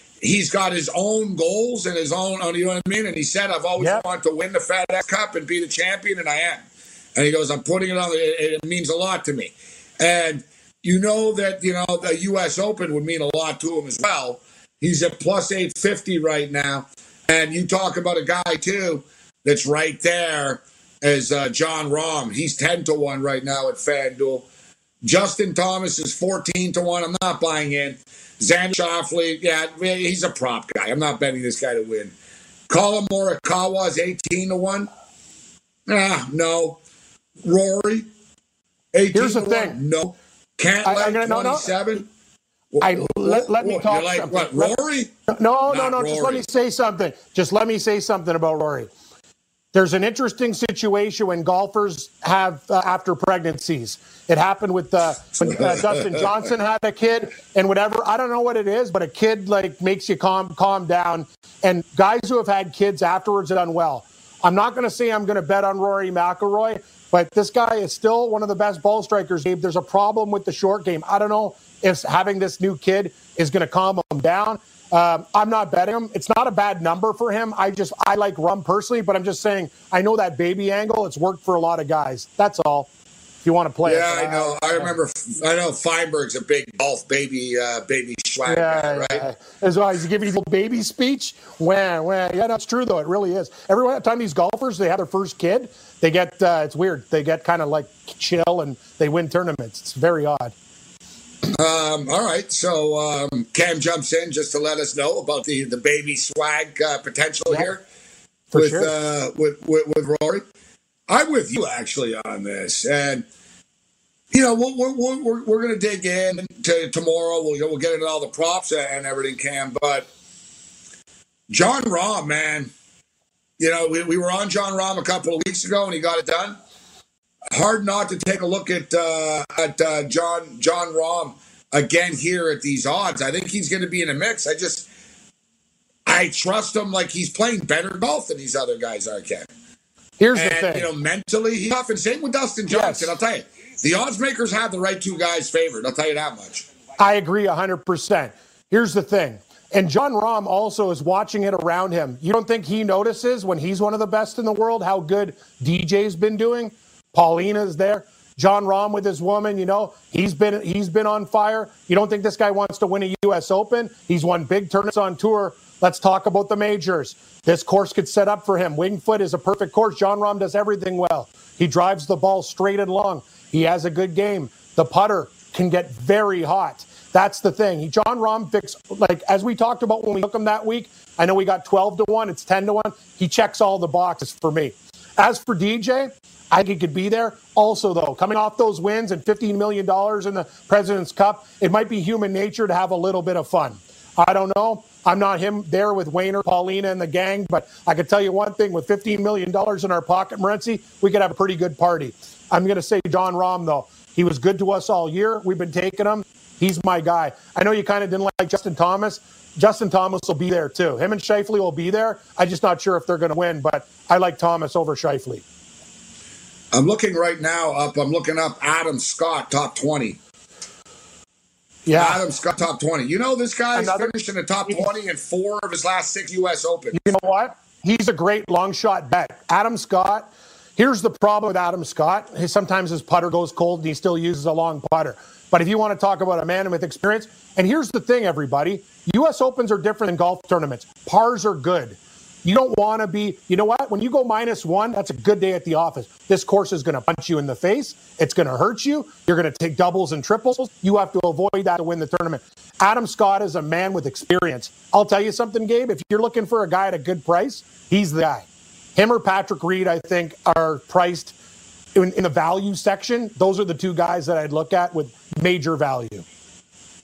He's got his own goals and his own you know what i mean? And he said i've always wanted to win the fedex cup and be the champion and i am. And he goes i'm putting it on it, it means a lot to me. And you know that you know the us open would mean a lot to him as well He's at plus 850 right now. And you talk about a guy, too, that's right there as uh, Jon Rahm. He's 10 to 1 right now at FanDuel. Justin Thomas is 14 to 1. I'm not buying in. Xander Schauffele, yeah, he's a prop guy. I'm not betting this guy to win. Collin Morikawa is 18 to 1. Ah, no. Rory, 18 Here's the to thing. 1. No. Can't I- let I'm gonna- no, no. 27. I let, let me talk like something. what, Rory? No, no, Not no. Just let me say something. Just let me say something about Rory. There's an interesting situation when golfers have uh, after pregnancies. It happened with uh, when uh, Dustin Johnson had a kid and whatever. I don't know what it is, but a kid like makes you calm calm down. And guys who have had kids afterwards have done well. I'm not going to say I'm going to bet on Rory McIlroy, but this guy is still one of the best ball strikers. Gabe, there's a problem with the short game. I don't know if having this new kid is going to calm him down. Um, I'm not betting him. It's not a bad number for him. I just I like Rahm personally, but I'm just saying I know that baby angle. It's worked for a lot of guys. That's all. You want to play, Yeah. I know. I remember. I know Feinberg's a big golf baby, uh, baby swag guy, Yeah, right? yeah. As well, he's giving his little baby speech. Wah, wah. Yeah, that's true though. It really is. Every time these golfers they have their first kid, they get uh, it's weird. They get kind of like chill and they win tournaments. It's very odd. Um, all right, so um, Cam jumps in just to let us know about the the baby swag uh, potential here for with, sure. uh, with with with Rory. I'm with you actually on this, and you know we're we're we're, we're going to dig in to tomorrow. We'll we'll get into all the props and everything, Cam. But Jon Rahm, man, you know we, we were on Jon Rahm a couple of weeks ago and he got it done. Hard not to take a look at uh, at uh, John Jon Rahm again here at these odds. I think he's going to be in a mix. I just I trust him like he's playing better golf than these other guys are. Ken. Here's and, the thing. you know, mentally he's tough. And same with Dustin Johnson. I'll tell you, the odds makers have the right two guys favored. I'll tell you that much. I agree 100%. Here's the thing. And Jon Rahm also is watching it around him. You don't think he notices when he's one of the best in the world how good DJ's been doing? Paulina's there. Jon Rahm with his woman, you know, he's been he's been on fire. You don't think this guy wants to win a US Open? He's won big tournaments on tour. Let's talk about the majors. This course could set up for him. Winged Foot is a perfect course. Jon Rahm does everything well. He drives the ball straight and long. He has a good game. The putter can get very hot. That's the thing. Jon Rahm fix like as we talked about when we took him that week. I know we got 12 to 1, it's 10 to 1. He checks all the boxes for me. As for DJ, I think could be there. Also, though, coming off those wins and $15 million in the President's Cup, it might be human nature to have a little bit of fun. I don't know. I'm not him there with Wayner, Paulina, and the gang, but I can tell you one thing with $15 million in our pocket, Morency, we could have a pretty good party. I'm going to say Jon Rahm, though. He was good to us all year. We've been taking him. He's my guy. I know you kind of didn't like Justin Thomas. Justin Thomas will be there too. Him and Schauffele will be there. I'm just not sure if they're going to win, but I like Thomas over Schauffele. I'm looking right now up. I'm looking up Adam Scott top 20. Yeah. Adam Scott top 20. You know this guy's Another- finished in the top 20 in four of his last six U.S. Open. You know what? He's a great long shot bet. Adam Scott. Here's the problem with Adam Scott. His, sometimes his putter goes cold and he still uses a long putter. But if you want to talk about a man with experience, and here's the thing, everybody U.S. Opens are different than golf tournaments. Pars are good. You don't want to be, you know what? When you go minus one, that's a good day at the office. This course is going to punch you in the face. It's going to hurt you. You're going to take doubles and triples. You have to avoid that to win the tournament. Adam Scott is a man with experience. I'll tell you something, Gabe. If you're looking for a guy at a good price, he's the guy. Him or Patrick Reed, I think, are priced in, in the value section. Those are the two guys that I'd look at with major value.